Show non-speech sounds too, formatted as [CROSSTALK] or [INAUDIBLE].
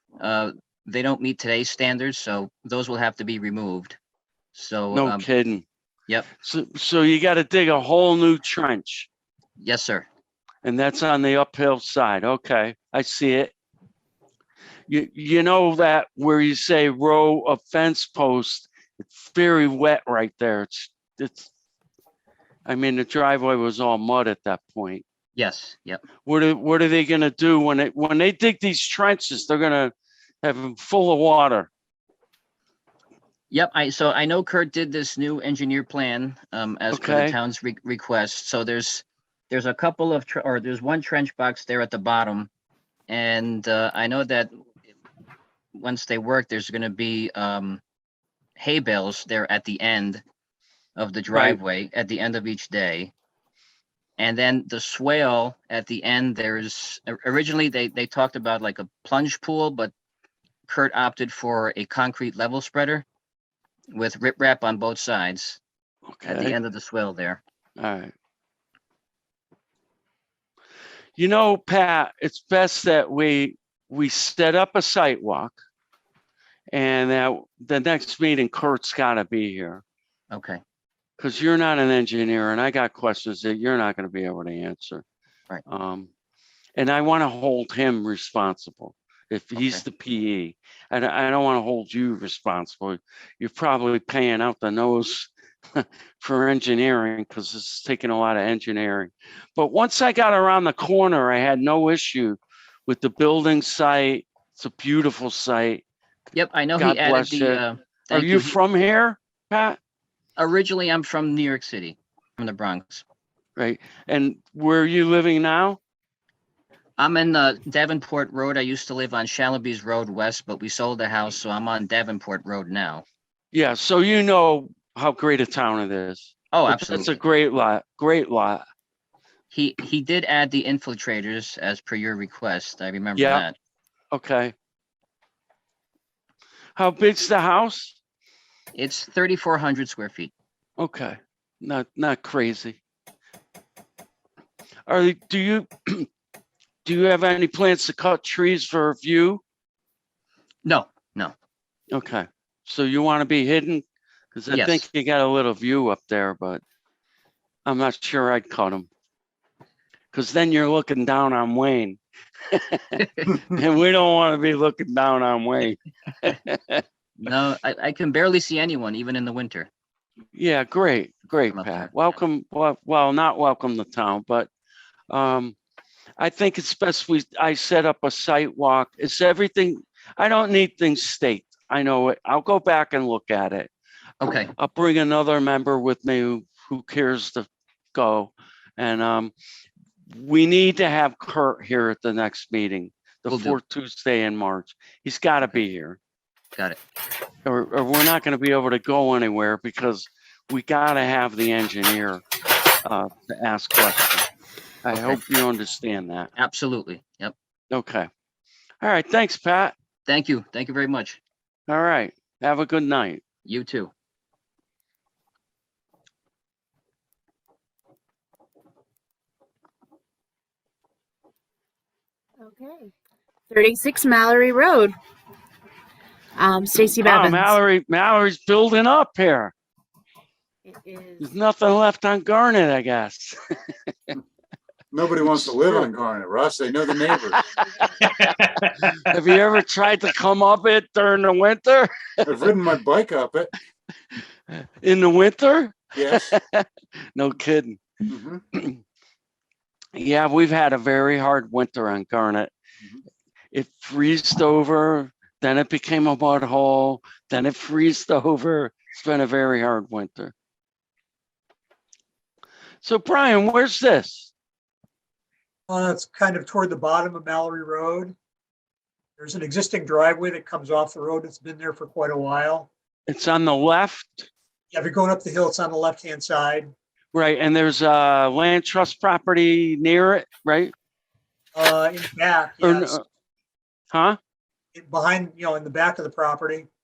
uh, they don't meet today's standards, so those will have to be removed. So, No um, kidding. yep. So, so you got to dig a whole new trench yes, sir. and that's on the uphill side. Okay, I see it. You, you know that where you say row of fence posts, it's very wet right there. It's, it's, I mean, the driveway was all mud at that point. Yes, yep, What are, what are they gonna do when it, when they dig these trenches? They're gonna have them full of water. yep. I, so I know Kurt did this new engineer plan um, as per the Okay. town's re- request. So there's, there's a couple of, tr- or there's one trench box there at the bottom. And uh, I know that once they work, there's going to be um, hay bales there at the end of the driveway, at the end of each day. And then the swale at the end, there's, or- originally, they, they talked about like a plunge pool, but Kurt opted for a concrete level spreader with riprap on both sides at the Okay, end of the swale there. all right. You know, Pat, it's best that we, we set up a sidewalk. And that the next meeting Kurt's gotta be here, Okay, because you're not an engineer and I got questions that you're not gonna be able to answer. Right. Um, and I want to hold him responsible if he's Okay. the PE. And I I don't want to hold you responsible. You're probably paying out the nose [LAUGHS] for engineering because it's taking a lot of engineering. But once I got around the corner, I had no issue with the building site. It's a beautiful site. yep, I know God he added bless you. the, uh, Are thank you you. He- from here, Pat? Originally, I'm from New York City, from the Bronx. Right. And where are you living now? I'm in uh, Davenport Road. I used to live on Shalaby's Road West, but we sold the house, so I'm on Davenport Road now. Yeah, so you know how great a town it is. Oh, It's- It's a absolutely. great lot, great lot. He, he did add the infiltrators as per your request. I remember Yeah. that. Okay. How big's the house? It's 3,400 square feet. Okay, not, not crazy. Are, you- do you, [CLEARS THROAT] do you have any plans to cut trees for view? No, Okay, so you want to be hidden? Because I Yes. think you got a little view up there, but I'm not sure I'd cut them. Because then you're looking down [LAUGHS] on Wayne. And we don't want to be looking down on Wayne. no, I, I can barely see anyone, even in the winter. Yeah, great, great, Love that, yeah. Pat. Welcome, well, well, not welcome to town, but um, I think it's best we, I set up a site walk. It's everything, I don't need things staked. I know it. I'll go back and look at it. Okay, I'll bring another member with me who- who cares to go. And um, we need to have Kurt here at the next meeting, the Will do. fourth Tuesday in March. He's got to be here got it. or, or we're not gonna be able to go anywhere because we gotta have the engineer uh, to ask questions. I Okay. hope you understand that. Absolutely. Yep. Okay. All right, thanks, Pat. Thank you. Thank you very much. All right, have a good night. You too. Okay. 36 Mallory Road. Um, Stacy Wow, Bevins. Mallory, Mallory's building up here. It is- There's nothing left on Garnet, I guess. [LAUGHS] Nobody wants to live on Garnet, Russ. They know the neighbors. Have you ever tried to come up it during the winter? [LAUGHS] I've ridden my bike up it. In the winter? Yes. No kidding. Mhm. Yeah, we've had a very hard winter on Garnet. Mhm. It freezed over, then it became a mud hole, then it freezed [LAUGHS] over. It's been a very hard winter. So Brian, where's this? Uh, it's kind of toward the bottom of Mallory Road. There's an existing driveway that comes off the road. It's been there for quite a while. It's on the left, Yeah, if you're going up the hill, it's on the left-hand side. right? And there's a land trust property near it, right? Uh, in back, Or n- uh, yes, Huh? It- behind, you know, in the back of the property.